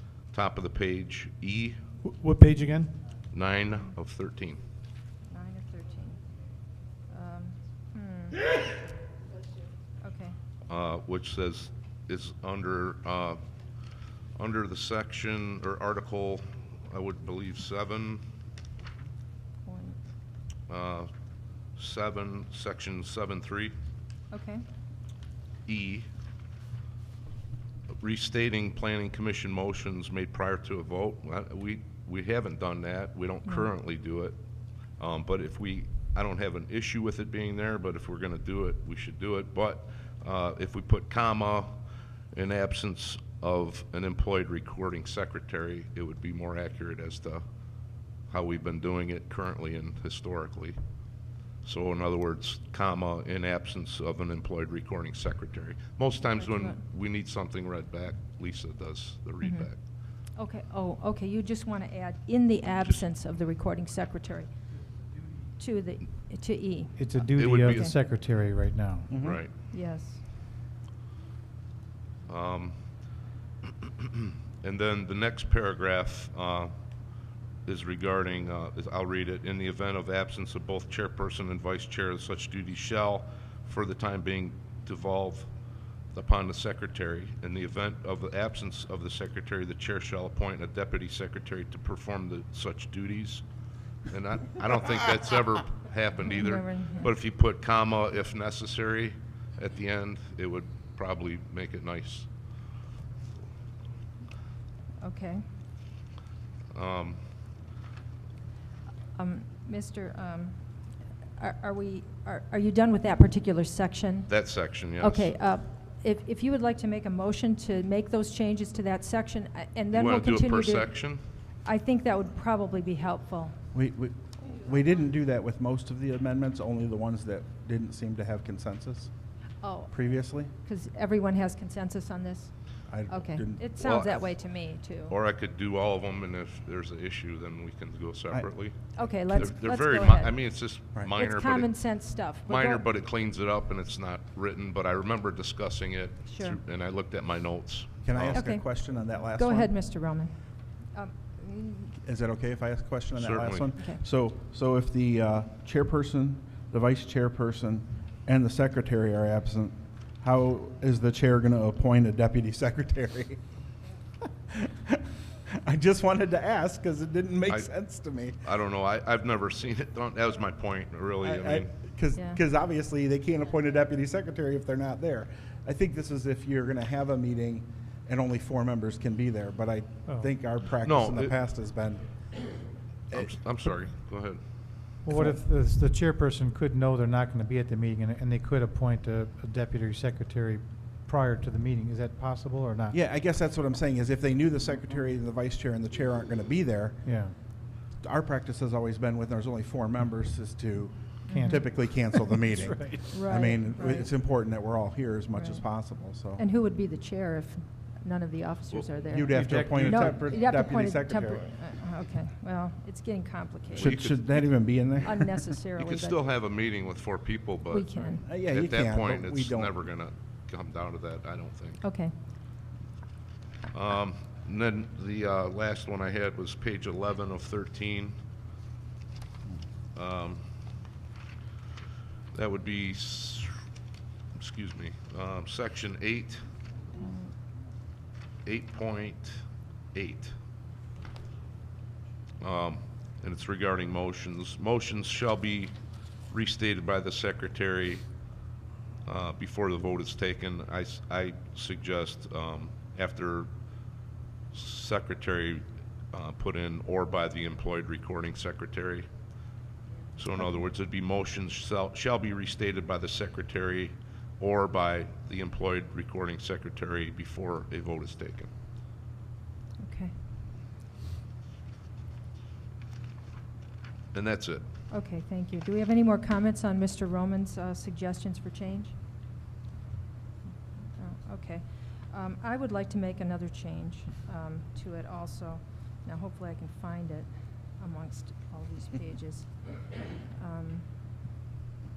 top of the page, E, Wh- What page again? 9 of 13. Nine or thirteen? Um, hmm. Okay, uh, which says, is under, uh, under the section or article, I would believe seven, point, uh, seven, section seven three, okay, E, restating planning commission motions made prior to a vote. Uh, We, we haven't done that. We don't currently do it. Um, but if we, I don't have an issue with it being there, but if we're gonna do it, we should do it. But, uh, if we put comma in absence of an employed recording secretary, it would be more accurate as to how we've been doing it currently and historically. So in other words, comma, in absence of an employed recording secretary. Most times when That's we need something read back, Lisa does the read back. okay, oh, okay, you just want to add, in the absence of the recording secretary, to the, to E, It's a would duty of be- Mm-hmm. the secretary right now. Right. yes. Um, And then the next paragraph uh, is regarding, uh, is- I'll read it, "In the event of absence of both chairperson and vice chair, such duties shall, for the time being, devolve upon the secretary. In the event of the absence of the secretary, the chair shall appoint a deputy secretary to perform the such duties." And I, I don't think that's ever happened either. Never, yeah. But if you put comma, if necessary, at the end, it would probably make it nice. Okay. Um, Um, Mr., um, are are we, are are you done with that particular section? That section, yes. Okay, uh, if if you would like to make a motion to make those changes to that section, I- and then we'll You continue to... want to do it per section? I think that would probably be helpful. We, we, we didn't do that with most of the amendments, only the ones that didn't seem to have consensus Oh, previously. because everyone has consensus on this? I Okay, didn't- it Well, sounds that way to me, too. Or I could do all of them, and if there's an issue, then we can go separately. Okay, They're- let's, they're let's very go mi- ahead. I mean, it's just Right. It's minor, It's but common it, sense stuff. We're minor, go- but it cleans it up, and it's not written, but I remember discussing it. Sure. through- And I looked at my notes. Can I Uh, ask Okay. a question on that last Go one? ahead, Mr. Roman. Um, Is that okay if I ask a question on that last Certainly. one? Okay. So, so if the uh, chairperson, the vice chairperson, and the secretary are absent, how is the chair going to appoint a deputy secretary? I just wanted to ask because it didn't I- make sense to me. I don't know, I, I've never seen it done, that was my point, really, I mean, Because, Yeah. because obviously, they can't appoint a deputy secretary if they're not there. I think this is if you're gonna have a meeting and only four members can be there, but I Oh. think our No, practice in it- the past has been, I'm, s- I'm sorry, go ahead. Well, what if the the chairperson could know they're not going to be at the meeting and- and they could appoint a a deputy secretary prior to the meeting? Is that possible or not? yeah, I guess that's what I'm saying, is if they knew the secretary and the vice chair and the chair aren't gonna be there, Yeah. our practice has always been when there's only four members is to Cancel. typically cancel the That's meeting. right. I Right, mean, right. it's important that we're all here as much as Right. possible, Oh. so. And who would be the chair if none of the officers are there? You'd have to You'd appoint a have- No, temper- you'd have to deputy appoint a secretary. tempor- uh, uh, Okay, well, it's getting complicated Should, should that even be in there? unnecessarily. You could but- still have a meeting with four people, but. We can. Uh, yeah, you At that can, point, but we it's don't. never gonna come down to that, I don't think. Okay, Um, And then the uh, last one I had was page 11 of 13. Um, That would be, s- excuse me, um, section 8, 8.8. Um, And it's regarding motions. Motions shall be restated by the secretary uh, before the vote is taken. I s- I suggest um, after secretary uh, put in or by the employed recording secretary. So in other words, it'd be motions shall, shall be restated by the secretary or by the employed recording secretary before a vote is taken. okay, And that's it. okay, thank you. Do we have any more comments on Mr. Roman's uh, suggestions for change? Oh, Okay. Um, I would like to make another change um, to it also. Now hopefully I can find it amongst all these pages. Um,